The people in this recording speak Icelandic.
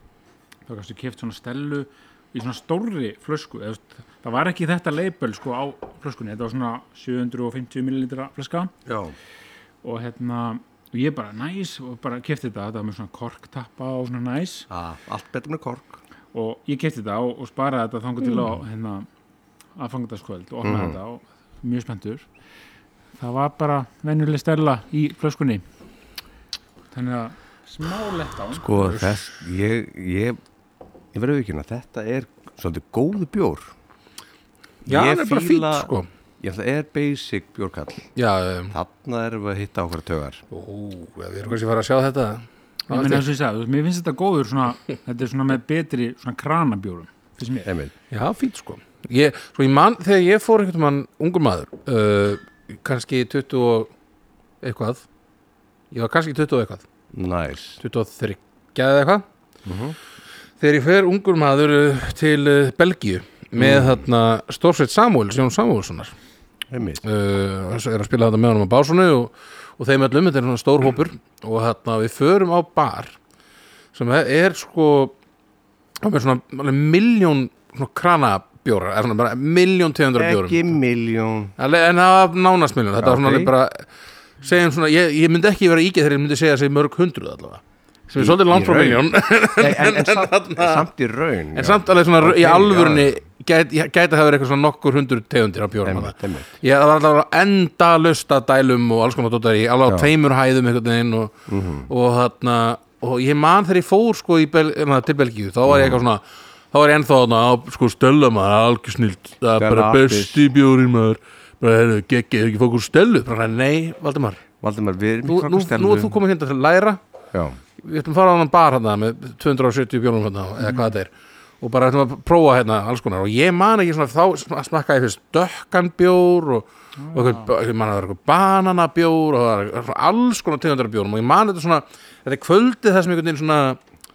þá kannski keft svona stelu í svona stórri flösku eða, þú veist, það var ekki þetta leipöl sko á flöskunni, þetta var svona 750 millilitra flaska Já, og hérna, og ég bara næs og bara kefti þetta, þetta var með svona korktappa og svona næs Ah, allt betur með kork og ég kefti þetta og, og sparaði þetta þangu til á Mm. hérna, að fangadagskvöld og opnaði þetta og mjög spenntur það var bara venjuleg stella í flöskunni þannig að smá lett á Sko þess, ég ég, ég verður ekki hérna, þetta er svolítið góðu bjór já Ég hann er bara fýtt fíla- sko Ég ætla er basic bjórkall Já, um, Þarna erum við að hitta okkur tögar ó, ja, við erum kannski að fara að sjá þetta Ég meina eins og ég sagði, þú veist, mér finnst þetta góður svona, þetta er svona með betri svona kranabjórum finnst mér. Emil, Já, fýtt sko ég, Svo ég man, þegar ég fór einhvern mann ungur maður uh, kannski 20 og eitthvað ég var kannski 20 og eitthvað næs 23 eða eitthvað Mhm. þegar ég fer ungur maður uh, til uh, Belgíu Mm. með þarna Stórsveit Samuels, Jón Samuelssonar Emil, uh, hann er að spila þetta með honum á básunu og, og þeim öllum, þetta er svona stór hópur og þarna við förum á bar sem er- er sko hann er svona miljón svona kranabjóra, er svona bara miljón tegundur af bjórum ekki miljón Alveg, En það var nánast miljón, þetta var Já, svona ok. alveg bara segjum svona, ég, ég myndi ekki vera ígið þegar ég myndi segja sig mörg hundruð allavega sem Í- er svolítið langt í frá raun. miljón en, en, en, samt, en samt í raun en samt alveg svona Ok, í já. alvörunni gæti gæt að það verið eitthvað svona nokkur hundur tegundir af bjórum Emil, þarna. Emil. Ég það var alveg enda lusta dælum og alls konar dóttar í alveg á Já. Mhm. tveimur hæðum einhvern veginn og, og þarna og ég man þegar ég fór sko í Bel, na, til Belgíu þá var ég Mhm. eitthvað svona þá var ég ennþá þarna á sko stölla maður algjörsnilt það er bara Stellartis. besti bjórin maður bara hefðu geggið, hefur ekki fókur stölu bara nei, Valdimar, Valdimar, við erum nú, nú, nú er þú komið hérna til að læra Já, við ætlum að fara á hann bar hérna með 270 bjórnum hérna eða hvað þetta er og bara ætlum að prófa hérna alls konar og ég man ekki svona þá sm- smakkaði fyrst dökkan bjór og, og eitthvað, ég man að það var eitthvað bananabjór og það var svona alls konar tegundar af bjórum og ég man þetta svona, þetta er kvöldið það sem einhvern veginn svona